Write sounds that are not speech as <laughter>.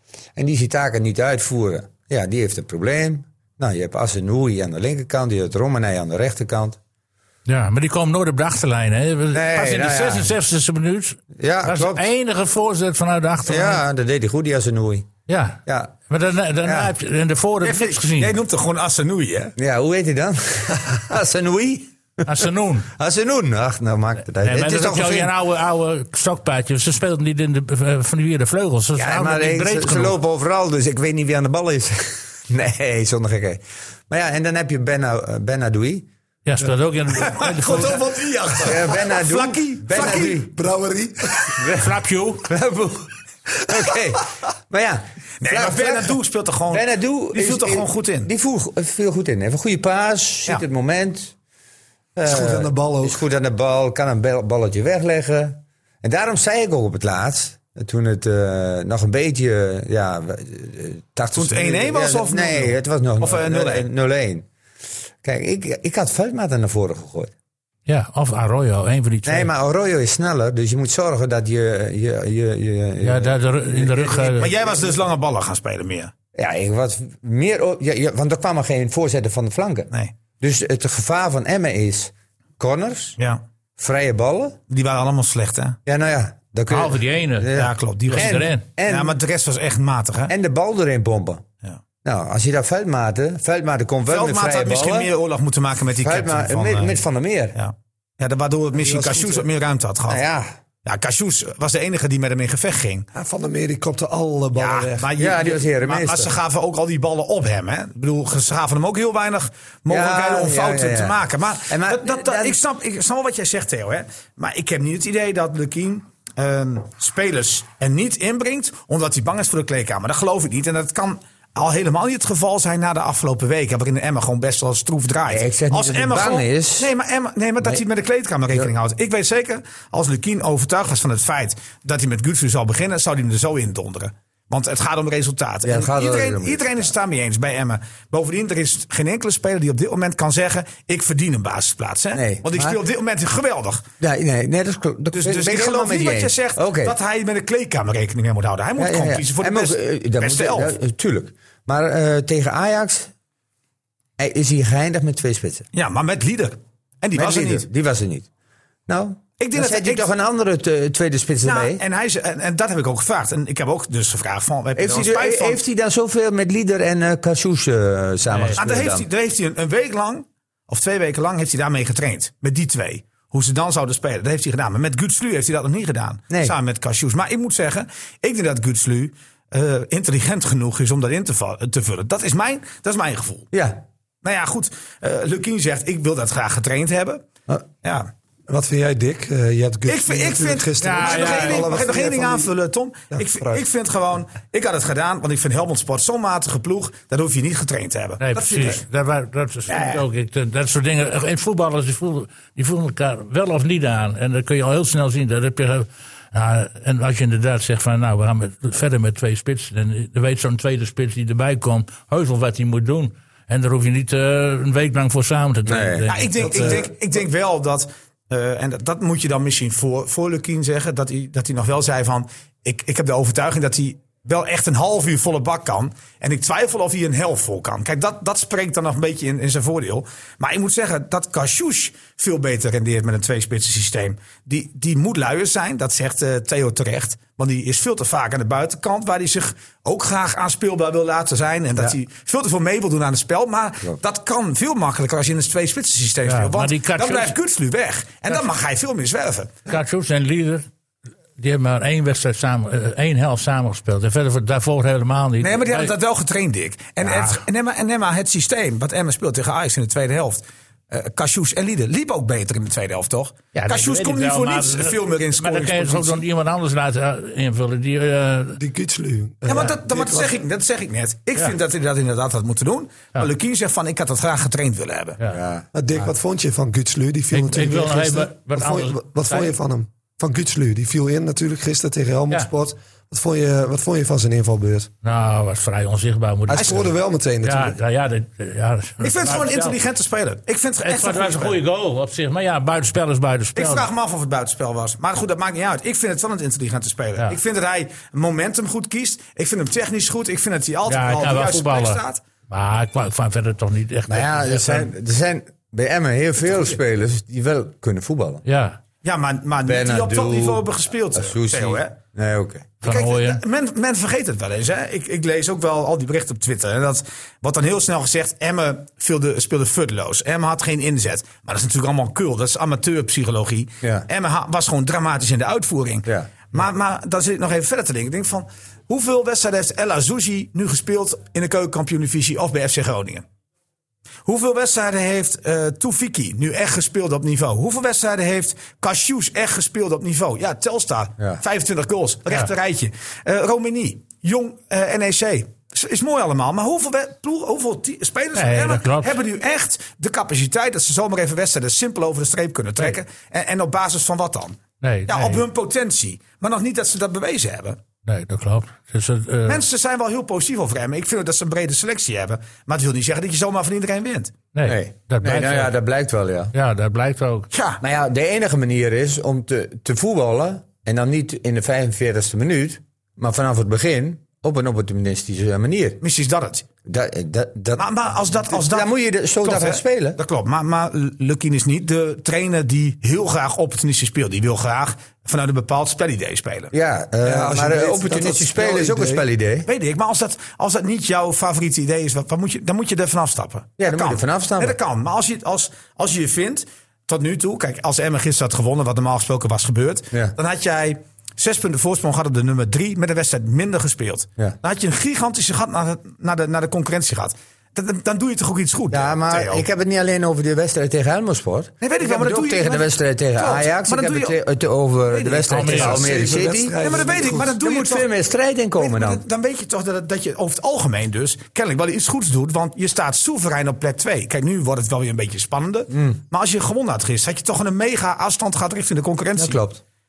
En die zijn taken niet uitvoeren. Ja, die heeft een probleem. Nou, je hebt Asenoui aan de linkerkant, je hebt Romanei aan de rechterkant. Ja, maar die komen nooit op de achterlijn. Hè. We- Nee, Pas in nou ja. de 66e minuut. Ja, dat is klopt. de enige voorzet vanuit de achterlijn. Ja. Ja, dat deed hij goed, die Asenoui. Ja. Maar daarna, daarna Ja. heb je en daarvoor heb je niks Jij gezien. noemt er gewoon Assanoui, hè? Ja, hoe heet hij <laughs> dan? Asenoui? <laughs> Asanoen. Asenoun. Ach, nou maakt het uit. Ah, Nee, maar het is dat toch is ook een een oude, oude stokpaardje. Ze speelden niet in de, eh, van die weer de vleugels. Ze Ja, houden maar niet eh, breed ze, ze genoeg. lopen overal, dus ik weet niet wie aan de bal is. <laughs> nee, zonder gekheid. Maar ja, en dan heb je Benna- eh, Benadoui. Ja, speelt ook in de... <laughs> Komt ook wat die achter. Eh, Benadoui. Flakkie, Flakkie, Benadoui. Brouwerie. Flapje. Oké. Maar ja. Nee, maar Bernardo speelt er gewoon... Benadou die viel er gewoon goed in. Die viel, viel goed in. Heeft een goede paas, ziet Ja. het moment. Eh, Is goed aan de bal ook. Is goed aan de bal, kan een bel- balletje wegleggen. En daarom zei ik ook op het laatst, eh, toen het eh, nog een beetje... eh, Ja, eh, dacht- Toen het 1-1 was Ja, of Nee, 0-0? het was nog Of, eh, 0-1. 0-1. Kijk, ik, ik had Veldmaat naar voren gegooid. Ja, of Arroyo, een van die twee. Nee, maar Arroyo is sneller, dus je moet zorgen dat je... je, je, je Ja, daar de ru- in de rug. eh, Maar jij was dus lange ballen gaan spelen meer. ja, ik was meer... op- Ja, ja, want er kwamen geen voorzetten van de flanken. Nee. Dus het gevaar van Emmen is corners, Ja. vrije ballen. Die waren allemaal slecht, hè? Ja, nou ja. Dan kun je- Behalve die ene. Ja. Ja, klopt. Die was En- erin. en- ja, maar de rest was echt matig, hè? En de bal erin pompen. Ja. Nou, als je daar Veldmaten... Veldmaten komt wel met Veldmaat vrije had misschien ballen. meer oorlog moeten maken met die captain Veldma- van... met, eh, met Van der Meer. ja. ja, da- waardoor het misschien was goed, Cassius hè? wat meer ruimte had gehad. Nou ja, Ja, Cassius was de enige die met hem in gevecht ging. Ja, Van der Meer die kopte alle ballen weg. maar, Ja, die was herenmeester. maar, maar ze gaven ook al die ballen op hem. Hè? Ik bedoel, ze gaven hem ook heel weinig mogelijkheden Ja, om ja, fouten ja, ja. te maken. Maar, En maar- dat, dat, dat- dan- ik, snap, ik snap wel wat jij zegt, Theo. Hè? Maar ik heb niet het idee dat Lukien ehm, spelers er niet inbrengt... omdat hij bang is voor de kleedkamer. Dat geloof ik niet. En dat kan al helemaal niet het geval zijn na de afgelopen weken... waarin Emma gewoon best wel stroef draait. Nee, ik zeg niet als dat hij Emma bang gewoon, is. Nee, maar, Emma, nee, maar dat hij met de kleedkamer rekening houdt. Ik weet zeker, als Lukien overtuigd was van het feit... dat hij met Gutsu zal beginnen, zou hij hem er zo in donderen. Want het gaat om resultaten. Ja, het En gaat wel iedereen, om- iedereen is het daarmee eens bij Emmen. Bovendien, er is geen enkele speler die op dit moment kan zeggen... ik verdien een basisplaats. Hè? Nee, Want ik maar- speel op dit moment geweldig. ja, nee, nee, dat, is klopt. dat Dus, ben dus ben ik helemaal geloof met niet wat je eens. zegt... Oké. dat hij met de kleedkamer rekening mee moet houden. Hij moet Ja, ja, gewoon ja. kiezen voor de En ook, best- eh, beste, dat moet- elf. ja, tuurlijk. Maar eh, tegen Ajax eh, is hij geëindigd met twee spitsen. ja, maar met Lieder. En die Met was er Lieder. niet. Die was er niet. Nou, ik denk dan dat- zet je ik- toch een andere te- tweede spits Nou, erbij. en, hij, is- en, en dat heb ik ook gevraagd. En ik heb ook dus gevraagd van... Heb je Heeft er hij, wel de- spijt van? heeft hij dan zoveel met Lieder en eh Cassius eh, Ah, samengespeeld daar heeft, dan? hij, daar heeft hij een, een week lang, of twee weken lang, heeft hij daarmee getraind. Met die twee. Hoe ze dan zouden spelen, dat heeft hij gedaan. Maar met Gutslu heeft hij dat nog niet gedaan. Nee. Samen met Cassius. Maar ik moet zeggen, ik denk dat Gutslu eh, intelligent genoeg is om dat in te, va- te vullen. Dat is, mijn, dat is mijn gevoel. Ja. Nou ja, goed. eh Lukien zegt, ik wil dat graag getraind hebben. Eh, Ja. Wat vind jij, Dick? Eh, je hebt Guts Ik vind, ik Ah. natuurlijk vind gisteren... Mag ik nog ja, één ja. ding- mag ik nog één ding Van die- aanvullen, Tom? Ja, ik, vind- vooruit. ik vind gewoon, ik had het gedaan, want ik vind Helmond Sport zo'n matige ploeg. Dat hoef je niet getraind te hebben. Nee, Dat vind ik. precies. Dat, wa- dat, is ook, ik- dat- dat soort dingen. En voetballers die voelen, die voelen elkaar wel of niet aan. En dat kun je al heel snel zien. Dat heb je, eh, ja, en als je inderdaad zegt van nou, we gaan met, verder met twee spitsen. En dan weet zo'n tweede spits die erbij komt, heus wel wat hij moet doen. En daar hoef je niet eh, een week lang voor samen te trainen. Nee. denk Ja, ik denk, eh, ik denk, ik denk wel dat. eh, en dat, dat moet je dan misschien voor, voor Lukien zeggen. Dat hij, dat hij nog wel zei van. Ik, ik heb de overtuiging dat hij wel echt een half uur volle bak kan. En ik twijfel of hij een helft vol kan. Kijk, dat, dat spreekt dan nog een beetje in, in zijn voordeel. Maar ik moet zeggen dat Cassius veel beter rendeert met een tweespitsen systeem. Die, die moet luier zijn, dat zegt eh, Theo terecht. Want die is veel te vaak aan de buitenkant, waar hij zich ook graag aanspeelbaar wil laten zijn. En dat hij veel te veel mee wil doen aan het spel. Maar dat kan veel makkelijker als je in een tweespitsen systeem Ja, speelt. maar Want die dan Cassius- blijft Kutslu weg. En dan mag hij veel meer zwerven. Katsoes en Lieder, die hebben maar één wedstrijd samen, eh, één helft samengespeeld. En verder voor- daarvoor helemaal niet. Nee, maar die Hij- hadden dat wel getraind, Dick. En, het, en, Emma, en Emma, het systeem wat Emma speelt tegen Ajax in de tweede helft. eh Cassius en Lieder liepen ook beter in de tweede helft, toch? Ja, Ja, dat weet Cassius ik komt niet wel, voor maar niets dat- veel meer in Maar dan kan je het ook scoringspositie. dan iemand anders laten eh, invullen. Die, eh, Die Eh, Kutslu. Ja, want dat, dat, maar dat, zeg ik, dat zeg ik net. Ik vind dat hij dat inderdaad had moeten doen. Maar Lukien zegt van, ik had dat graag getraind willen hebben. Maar Dick, wat vond je van Gutslu? Die viel Ik- natuurlijk ik wil in nog gisteren. even wat vond je, anders- wat vond je van hem? Van Gutslu, die viel in natuurlijk gisteren tegen Helmond Ja. Sport. Wat vond, je, wat vond je van zijn invalbeurt? nou, was vrij onzichtbaar. Moet ik Hij scoorde wel meteen Ja, natuurlijk. nou ja, dat- ja, Ik vind het gewoon een intelligente speler. Ik vind het Het echt was was een goede speler. goal op zich. Maar ja, buitenspel is buitenspel. Ik vraag me af of het buitenspel was. Maar goed, dat maakt niet uit. Ik vind het wel een intelligente speler. Ja. Ik vind dat hij momentum goed kiest. Ik vind hem technisch goed. Ik vind dat hij altijd ja, hij wel op kan de wel juiste plek voetballen. staat. Maar ik kwam ik kwam verder toch niet echt... Nou ja, er zijn, er zijn bij Emmen heel veel spelers die wel kunnen voetballen. Ja, Ja, maar, maar niet die op Bernardo, topniveau hebben gespeeld. eh, Asusi. Theo, hè? Nee, oké. Van Kijk, Hooyen. men, men vergeet het wel eens. Hè? Ik, ik lees ook wel al die berichten op Twitter. En dat wat dan heel snel gezegd, Emme speelde, speelde futloos. Emme had geen inzet. Maar dat is natuurlijk allemaal kul. Dat is amateurpsychologie. Ja. Emme ha- was gewoon dramatisch in de uitvoering. Ja. Maar, maar dan zit ik nog even verder te denken. Ik denk van, hoeveel wedstrijden heeft Ella Zouzi nu gespeeld in de keukenkampioen-divisie of bij FC Groningen? Hoeveel wedstrijden heeft eh Toefiki nu echt gespeeld op niveau? Hoeveel wedstrijden heeft Cassius echt gespeeld op niveau? Ja, Telstar, Ja. 25 goals, rechter rijtje. Eh Romani, jong eh, NEC. Is, is mooi allemaal, maar hoeveel, we- ploeg- hoeveel ti- spelers van Nee, Emmen dat klopt. hebben nu echt de capaciteit dat ze zomaar even wedstrijden simpel over de streep kunnen trekken? En, en op basis van wat dan? Nee, ja, nee. op hun potentie. Maar nog niet dat ze dat bewezen hebben. nee, dat klopt. Dus, het, eh, Mensen zijn wel heel positief over Emmen. Ik vind dat ze een brede selectie hebben. Maar het wil niet zeggen dat je zomaar van iedereen wint. nee, Nee, dat nee blijkt nou ja, ook. dat blijkt wel, ja. Ja, dat blijkt ook. Ja, Maar ja, de enige manier is om te, te voetballen. En dan niet in de 45e minuut, maar vanaf het begin op een opportunistische manier. misschien is dat het. Dat, eh, dat, dat, Maar, maar als dat, als dat... Dus Dan moet je de- zo Klopt, daarvan hè? spelen. Dat klopt. Maar, maar Lukin is niet de trainer die heel graag opportunistisch speelt. Die wil graag vanuit een bepaald spelidee spelen. ja, eh, Ja, als je maar weet eh, dat opportunistisch dat spelen is ook een spelidee. Weet ik, maar als dat, als dat niet jouw favoriete idee is, wat, wat moet je, dan moet je er vanaf stappen. dan Dat moet je kan. er vanaf stappen. Nee, dat kan. Maar als je, het- als, als je je vindt, tot nu toe, kijk, als Emma gisteren had gewonnen, wat normaal gesproken was gebeurd, Ja. dan had jij zes punten voorsprong gehad op de nummer drie, met een wedstrijd minder gespeeld. Ja. Dan had je een gigantische gat naar, de- naar, de, naar de concurrentie gehad. Dat- Dan, dan doe je toch ook iets goed. eh, Ja, maar Theo? ik heb het niet alleen over de wedstrijd tegen Helmersport. Nee, weet ik heb wel, maar dat het ook doe je tegen de maar- wedstrijd tegen Klopt, Ajax. maar ik dat heb doe het je- te- het over Weet de ik. wedstrijd tegen Almere. Almere Zeven City. wedstrijden. Ja, maar dat weet ik. Maar dat doe Er je moet toch- veel meer strijd in komen Nee, maar dan. Dan weet je toch dat, dat je over het algemeen dus kennelijk wel iets goeds doet. Want je staat soeverein op plek 2. Kijk, nu wordt het wel weer een beetje spannender. Hmm. Maar als je gewonnen had gisteren, had je toch een mega afstand gehad richting de concurrentie. Dat klopt.